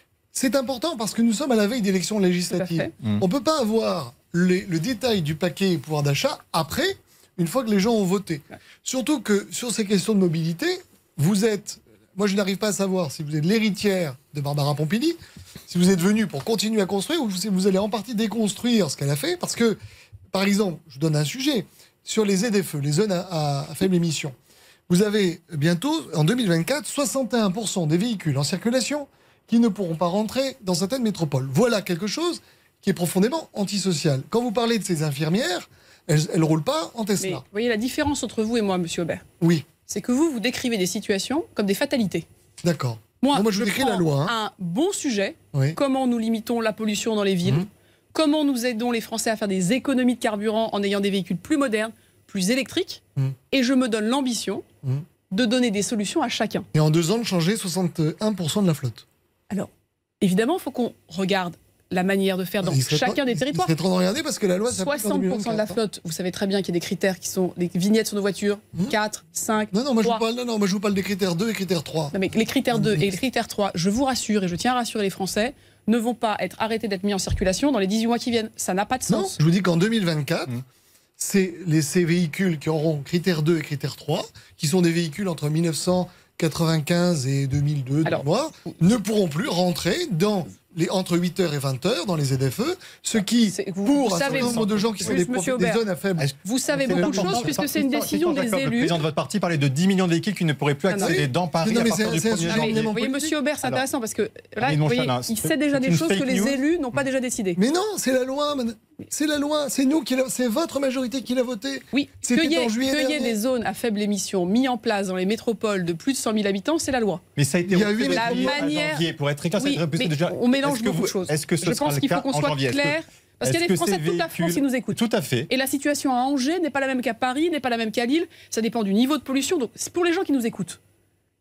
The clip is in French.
C'est important parce que nous sommes à la veille d'élections législatives. On ne peut pas avoir les- le détail du paquet pouvoir d'achat après, une fois que les gens ont voté. Surtout que sur ces questions de mobilité, vous êtes, moi je n'arrive pas à savoir si vous êtes l'héritière de Barbara Pompili, si vous êtes venu pour continuer à construire ou si vous allez en partie déconstruire ce qu'elle a fait. Parce que, par exemple, je vous donne un sujet, sur les ZFE, les zones à, à- à faible émission, vous avez bientôt, en 2024, 61% des véhicules en circulation qui ne pourront pas rentrer dans certaines métropoles. Voilà quelque chose qui est profondément antisocial. Quand vous parlez de ces infirmières, elles ne roulent pas en Mais Tesla. vous voyez la différence entre vous et moi, monsieur Aubert? Oui, C'est que vous, vous décrivez des situations comme des fatalités. d'accord. Moi, je vous décris la loi, hein. Un bon sujet, Oui. comment nous limitons la pollution dans les villes, Mhm. comment nous aidons les Français à faire des économies de carburant en ayant des véhicules plus modernes, plus électriques, Mhm. et je me donne l'ambition Mhm. de donner des solutions à chacun. Et en deux ans, de changer 61% de la flotte. Alors, évidemment, il faut qu'on regarde la manière de faire dans chacun des territoires. Serait temps de regarder parce que la loi s'applique en 60% de la 2024, hein. flotte, vous savez très bien qu'il y a des critères qui sont des vignettes sur nos voitures, Mhm. 4, 5, Non, non, moi je, vous 3. parle, non, non, moi je vous parle des critères 2 et critères 3. Non, mais les critères 2 et les critères 3, je vous rassure et je tiens à rassurer les Français, ne vont pas être arrêtés d'être mis en circulation dans les 18 mois qui viennent. Ça n'a pas de Non, sens. je vous dis qu'en 2024, Mhm. C'est les, ces véhicules qui auront critères 2 et critères 3, qui sont des véhicules entre 1995 et 2002, de Alors, mémoire, ne pourront plus rentrer dans les, entre 8h et 20h dans les ZFE, ce qui, vous- pour vous un savez- certain nombre de gens qui sont des, des zones à faible... Est-ce- Vous savez beaucoup de choses puisque c'est une décision des Le élus. président de votre parti parlait de 10 millions de véhicules qui ne pourraient plus Ah accéder dans Paris Non, à mais partir c'est- du c'est un 1er sujet Ah, mais, janvier. énormément vous voyez, monsieur Aubert, c'est intéressant parce que là, vous voyez, il sait déjà des choses que les élus n'ont pas déjà décidées. Mais non, c'est la loi, madame. C'est la loi, c'est nous qui c'est votre majorité qui l'a voté. Oui, C'était qu'il y ait, des zones à faible émission mis en place dans les métropoles de plus de 100 000 habitants, c'est la loi. Mais ça a été Il y a repoussé la janvier à manière- janvier. Pour être très clair, ça a Oui, été repoussé mais déjà. on mélange beaucoup vous- de choses. Est-ce que ce Je sera pense qu'il faut qu'on soit clair. Parce qu'il y a des Français de toute la France qui nous écoutent. Tout à fait. Et la situation à Angers n'est pas la même qu'à Paris, n'est pas la même qu'à Lille. Ça dépend du niveau de pollution. Donc, c'est pour les gens qui nous écoutent,